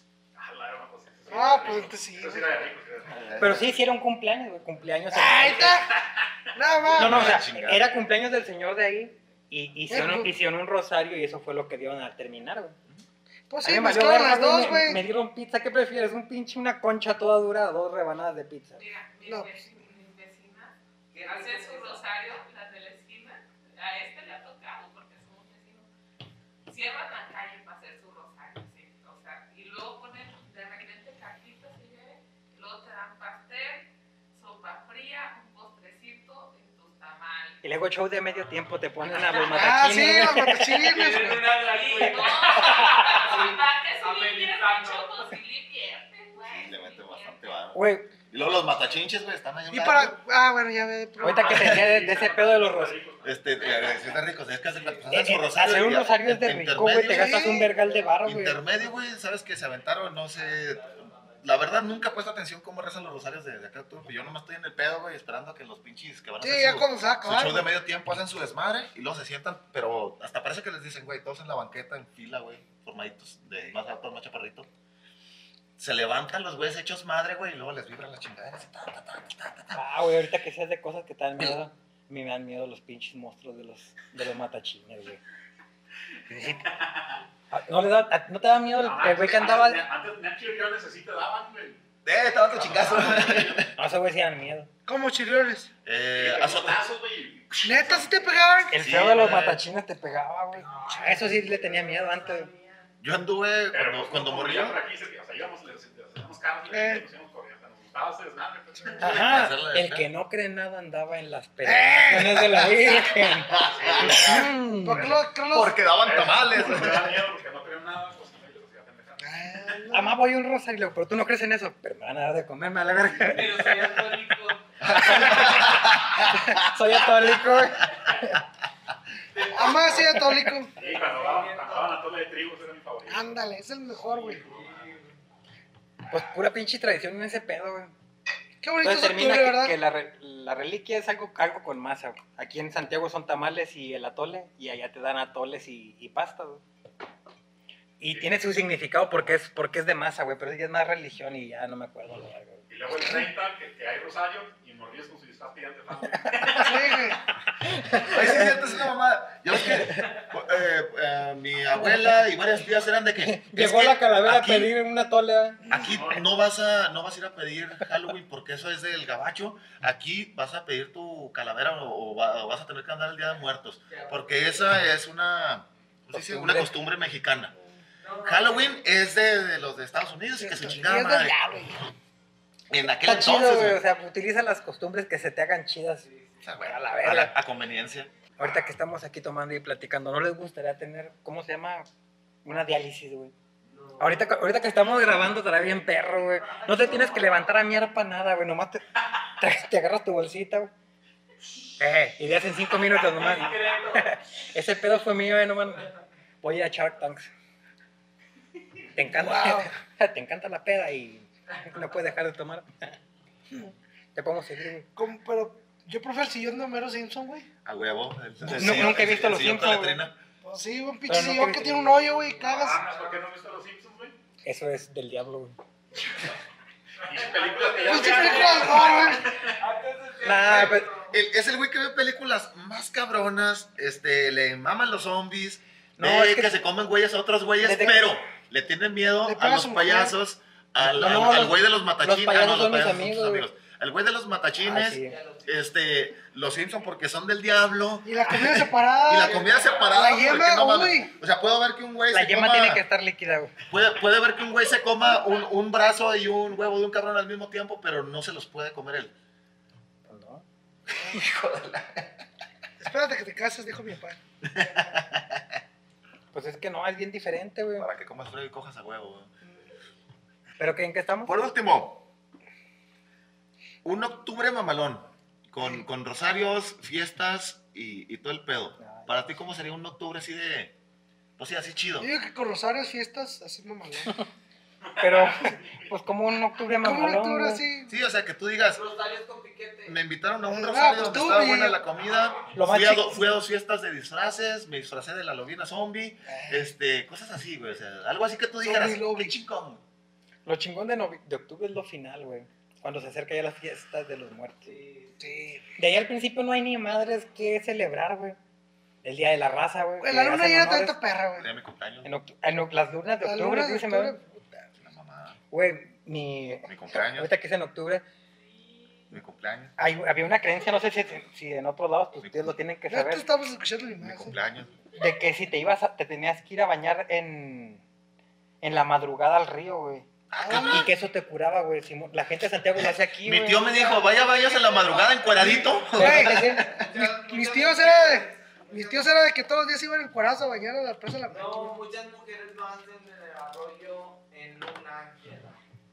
Ah, la verdad, pues, eso sí Ah, era pues, rico. pues, sí, Eso sí güey. era rico, sí era rico. Pero sí, sí era un cumpleaños, güey. Cumpleaños. ¡Ahí está! No mames. No, no, o sea, Chingada. era cumpleaños del señor de ahí y y hicieron, Ujú. hicieron un rosario y eso fue lo que dieron al terminar, güey. Pues A mí sí, me valió mezclaron verga, las dos, me- Me güey. dieron pizza, ¿qué prefieres? Un pinche, una concha toda dura, dos rebanadas de pizza. Mira, mi, No, pues. vecina, mi vecina hace su rosario, las de la esquina. A este le ha tocado porque somos vecinos. Cierran la calle para hacer su rosario, sí. O sea, y luego ponen de repente cajitas y ve, y luego te dan pastel, sopa fría, un postrecito y tus tamales. Y luego show de medio tiempo te ponen a los Ah, sí, matachines. los güey. matachines, güey. Una de las Y cuecas. no, aparte si le inviertes, Amenizando. choco, si le inviertes, güey. Sí, le meten si bastante inviertes. varo. Güey, Y luego los matachinches, güey, están ahí. a un Y lado. para. Ah, bueno, ya ve. pero- ahorita que te decía de, de ese pedo de los rosarios. rosarios. Este, eh, sí están ricos. Es que hacen pues, hacen Eh, su eh, rosario. hacer un y- rosario es de en- rico, güey. Te intermedio, gastas sí. un vergal de barro, güey. Intermedio, güey, sabes que se aventaron, no sé. La verdad, nunca he puesto atención cómo rezan los rosarios de, de acá. tú. Yo nomás estoy en el pedo, güey, esperando a que los pinches que van a Sí, hacer ya su, cuando se va a su show de acabar. güey. medio tiempo hacen su desmadre y luego se sientan, pero hasta parece que les dicen, güey, todos en la banqueta, en fila, güey, formaditos de más alto, más chaparrito. Se levantan los güeyes hechos madre, güey, y luego les vibran las chingaderas. y ta, ta, ta, ta, ta, ta. Ah, güey, ahorita que seas de cosas que te dan miedo. A mí me dan miedo los pinches monstruos de los, de los matachines, güey. Ah, ¿No, le da, a- ¿No te da miedo el, el güey que andaba? Antes, antes Nacho y yo necesito daban, güey. ¡Eh, estaba otro chingazo! No, ese güey sí dan miedo. Como chirriones. eh, Eh, azota- azotazos, güey. Neta, sí te pegaban. El Sí, feo de los güey. matachines te pegaba, güey. A Eso sí le tenía miedo antes. Yo anduve Pero cuando, pues, cuando como morrió. ya por aquí, se- o sea, íbamos, les les hacíamos caras, Eh. Ah, les nos íbamos corriendo. Nos gustaba ese desmadre, pues. Ajá, Hacerle de el pedo. que no cree en nada andaba en las peregrinaciones de la Virgen. Mm. Eh. ¿Por qué lo- qué los.? Porque daban tamales. pues, Me da miedo porque no creo en nada, pues, no, yo los hacía pendejadas. Ah, no. Amá, voy a un rosario, pero tú no crees en eso. Pero me van a dar de comer, me van a la verga. Pero soy alcohólico. Soy atólico. Amá, sí, atólico. Sí, cuando daban, cuando daban la tole de trigo, ese era mi favorito. Ándale, es el mejor, güey. Pues pura pinche tradición en ese pedo, güey. Qué bonito es Entonces termina octubre, que, ¿verdad? que la, re- la reliquia es algo, algo con masa. güey. Aquí en Santiago son tamales y el atole, y allá te dan atoles y, y pasta. güey. Y tiene su significado porque es, porque es de masa, güey, pero ya es más religión y ya no me acuerdo. la verga, güey. Y luego el 30, que, que hay Rosario, y morrías con su disfraz pillante fácil. Sí, güey. Ay, sí, es cierto, es una mamada. Yo es que eh, eh, mi abuela y varias tías eran de que. Llegó es que la calavera aquí, a pedir un atole. güey. Aquí no vas, a, no vas a ir a pedir Halloween porque eso es del gabacho. Aquí vas a pedir tu calavera o, o va- o vas a tener que andar el Día de Muertos. Porque esa es una, ¿cómo se dice? una Costumbre. costumbre mexicana. Halloween es de, de los de Estados Unidos y que su chingada Y es madre. verdad, güey. En aquel Está chido, entonces, güey, güey. O sea, utiliza las costumbres que se te hagan chidas. O sea, güey, A la a, la- verga. a conveniencia. Ahorita que estamos aquí tomando y platicando, ¿no les gustaría tener, cómo se llama? Una diálisis, güey. Ahorita, que- ahorita que estamos grabando, estará bien perro, güey. No te tienes que levantar a mierda para nada, güey. Nomás te, te- te agarras tu bolsita, güey. Eh, ideas en cinco minutos nomás. Ese pedo fue mío, eh, nomás. Voy a ir a Shark Tanks. Te encanta, te encanta la peda y no puedes dejar de tomar. Te podemos seguir, güey. Como- Pero yo prefiero el sillón de Homero Simpson, güey. A huevo. El- el No, señor- nunca he visto el los señor Simpson, güey. Calatrina. Pues sí, un pinche no sillón que- que tiene un hoyo, güey, cagas. Ah, ¿Por qué no has visto Los Simpsons, güey? Eso es del diablo, güey. Y películas que ya Pinche se- Pues, película de horror, güey. Antes de Nah, pues, El- es el güey que ve películas más cabronas, este, le maman los zombies, No, ve es que, que- se comen güeyes a otros güeyes, Desde- pero le tienen miedo Le pega a a los su mujer. payasos, al, No, no, al- al los- güey de los matachines, los ah, no, payasos son mis son tus amigos, güey. Al güey de los matachines, ah, sí. este, los Simpson porque son del diablo. Y la comida separada. Y la comida separada. La yema, porque no mames. uy. O sea, puedo ver que un güey La se yema coma- tiene que estar líquida, güey. Puede, puede ver que un güey se coma un, un brazo y un huevo de un cabrón al mismo tiempo, pero no se los puede comer él. No. Espérate que te cases, dijo mi papá. Pues pues es que no, es bien diferente, güey. Para que comas frío y cojas a huevo. güey. ¿Pero que en qué estamos? Por último, un octubre mamalón, con, con rosarios, fiestas y, y todo el pedo. Ay. Para ti, ¿cómo sería un octubre así de... Pues sí, así chido. Yo digo que con rosarios, fiestas, así mamalón. Pero, pues como un octubre más Como un octubre así. Sí, o sea, que tú digas, Rosarios con piquete. me invitaron a un Ah, rosario pues donde tú, estaba mi- buena la comida, Lo más fui a, chido. do- fui a dos fiestas de disfraces, me disfracé de la lobina zombie, este, cosas así, güey, o sea, algo así que tú dijeras, Zombie lobby. qué chingón. Lo chingón de, novi- de octubre es lo final, güey. Cuando se acerca ya las fiestas de los muertos. Sí. De ahí al principio no hay ni madres que celebrar, güey. El Día de la Raza, güey. Güey, La que luna hacen llena honores. tanta perra, Era güey. mi cumpleaños, En octu- en oc- las lunas de La octubre, luna de dicen, güey. octubre, una mamada, Güey, mi... mi cumpleaños, Ahorita que es en octubre, mi cumpleaños, hay, había una creencia, no sé si, si en otros lados tus tíos lo tienen que Ya te saber, estamos escuchando ni mi más. ¿eh? cumpleaños, de que si te ibas a- te tenías que ir a bañar en, en la madrugada al río, güey. Ah, Y que eso te curaba, güey. Si mo- la gente de Santiago lo hace aquí, güey. mi tío me dijo, vaya, vayas en la madrugada encueradito, Güey, mis- mis tíos era de- Mis tíos era de que todos los días iban en cuerazo a bañar a la presa de la No, muchas mujeres no hacen el arroyo en una quiebra.